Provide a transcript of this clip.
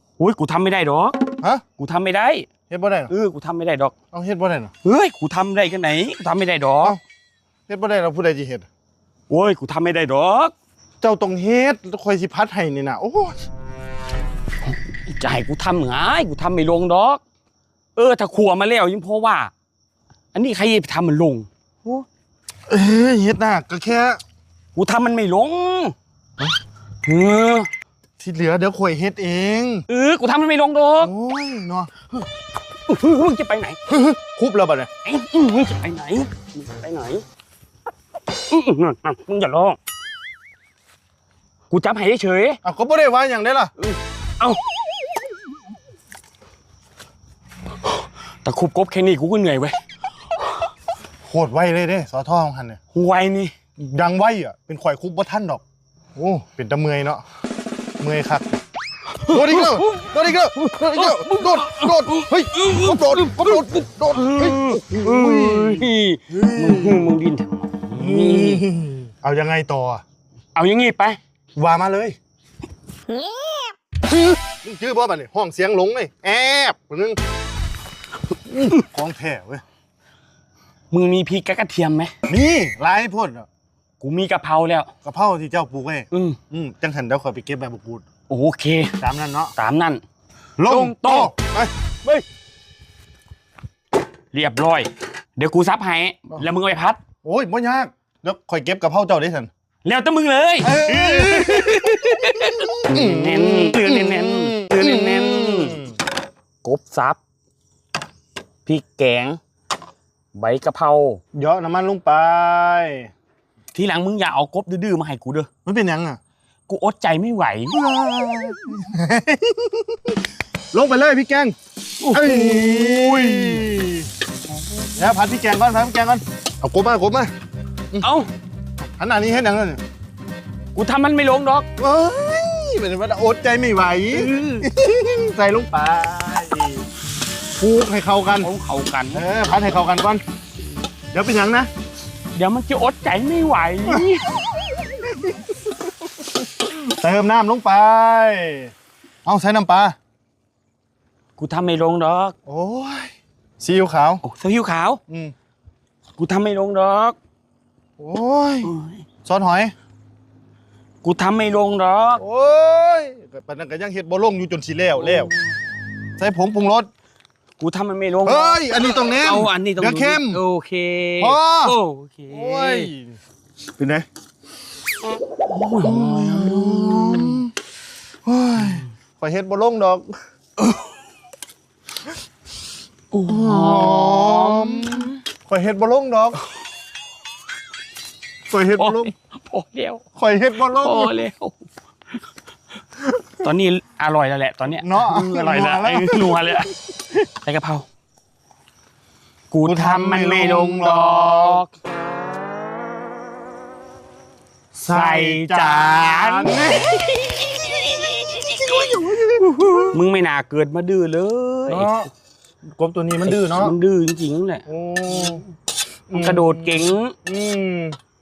โอ้ยกูทำไม่ได้ดอกฮะกูทำไม่ได้เฮ็ดบ่ได้เหรอเออกูทำไม่ได้ดอกเอาเฮ็ดบ่ได้เหรอเฮ้ยกูทำได้กันไหนกูทำไม่ได้ดอกเอ้าเฮ็ดบ่ได้เราผู้ใดสิเฮ็ดโอ้ยกูทำไม่ได้ดอก เจ้าต้องเฮ็ดคอยสิพัดให้นี่น่ะโอ้ยจะให้กูทำไงกูทำไม่ลงดอก เออถ้าขัวมาแล้วยังเพราะว่า อันนี้ใครจะไปทำมันลงเอ้ยเฮ็ดน่ะก็แค่ กูทำมันไม่ลงเออที่เหลือเดี๋ยวข่อยเฮ็ดเอง เออกูทำมันไม่ลงดอกโอ้ยเนาะมึงจะไปไหนคุบแล้วบัดเนี่ยไอ้มึงจะไปไหนมึงจะไปไหนอื้อนั่นนั่นมึงอย่าร้องกูจับให้เฉยอ้าวก็บ่ได้ว่าหยังได้ล่ะๆเอ้าแต่คุบกบแค่นี้กูก็เหนื่อยเว้ย โคตรไวเลยเด้สอทอของหันเนี่ยไวนี่ดังไวอะเป็นข่อยคุบบ่ทันดอก โอ้เป็นตะเมื่อยเนาะเมื่อยคักโดดอีกแล้วโดดอีกแล้วโดดอีกแล้วโดดโดดเฮ้ยกบโดดกบโดดโดดเฮ้ยเฮ้ยมึงมึงดินทำไมเอายังไงต่อเอาอย่างงี้ไปว่ามาเลยชื่อบ่บัดนี่ห้องเสียงหลงเลยแอบนึงของแท้เว้ย มึงมีพริกกับกระเทียมไหมนี่หลายพ่นอะกูมีกะเพราแล้วกะเพราที่เจ้าปลูกไว้อืมอืมจังหันเดี๋ยวข่อยไปเก็บใบมะกรูดโอเค ตามนั้นเนาะตามนั่นลลงงโตโต๊ะ ไปเฮ้ยเรียบร้อย เดี๋ยวกูซับให้แล้วมึงเอาไปพัด โอ้ยบ่ยากเดี๋ยวข่อยเก็บกะเพราเจ้าได้สันแล้วแต่มึงเลยเน้นเตือนเน้นๆเตือนเน้นๆกบซับพริกแกง ใบกะเพราเยอะน้ำมันลงไป ทีหลังมึงอย่าเอากบดื้อๆมาให้กูเด้อมันเป็นหยังอะ กูอดใจไม่ไหว ลงไปเลยพี่แกงเอ้ยแล้วผัดพี่แกงก่อนผัดพี่แกงก่อน เอากบมากบมาเอ้าหันหน้านี้ให้หนังเลยกูทำมันไม่ลงดอกเฮ้ยเป็นว่าอดใจไม่ไหว ใส่ลงไป คลุกให้เข้ากัน เขาเข้ากัน เออพัดให้เข้ากันก่อน เดี๋ยวเป็นหยังนะ เดี๋ยวมันจะอดใจไม่ไหว เติมน้ำลงไป เอาใส่น้ำปลา กูทำไม่ลงดอก โอ้ยซีอิ๊วขาว โอ้ซีอิ๊วขาว อืมกูทำไม่ลงดอกโอ้ยซอสหอย กูทำไม่ลงดอก โอ้ยปานนั้นก็ยังเฮ็ดบ่ลงอยู่จนสิแล้วแล้วใส่ผงปรุงรส กูทำมันไม่ลงเฮ้ย อันนี้ต้องแน่นเอาอันนี้ต้องเดี๋ยวเข้มโอเคพอโอเคโอ้ยเป็นไงโอ้ยข่อยเฮ็ดบ่ลงดอกโอ้หอมข่อยเฮ็ดบ่ลงดอกข่อยเฮ็ดพอบ่ลงพอแล้วข่อยเฮ็ดบ่ลงพอแล้วตอนนี้อร่อยแล้วแหละ ตอนเนี้ยเนาะออร่อยแล้วนัวแล้ว เออนัวเลยอะใส่กะเพรา กูทำมันไม่ลงดอก ใส่จาน มึงไม่น่าเกิดมาดื้อเลย เนาะกบตัวนี้มันดื้อเนาะมันดื้อจริงๆแหละ โอ้มันกระโดดเก่ง อืม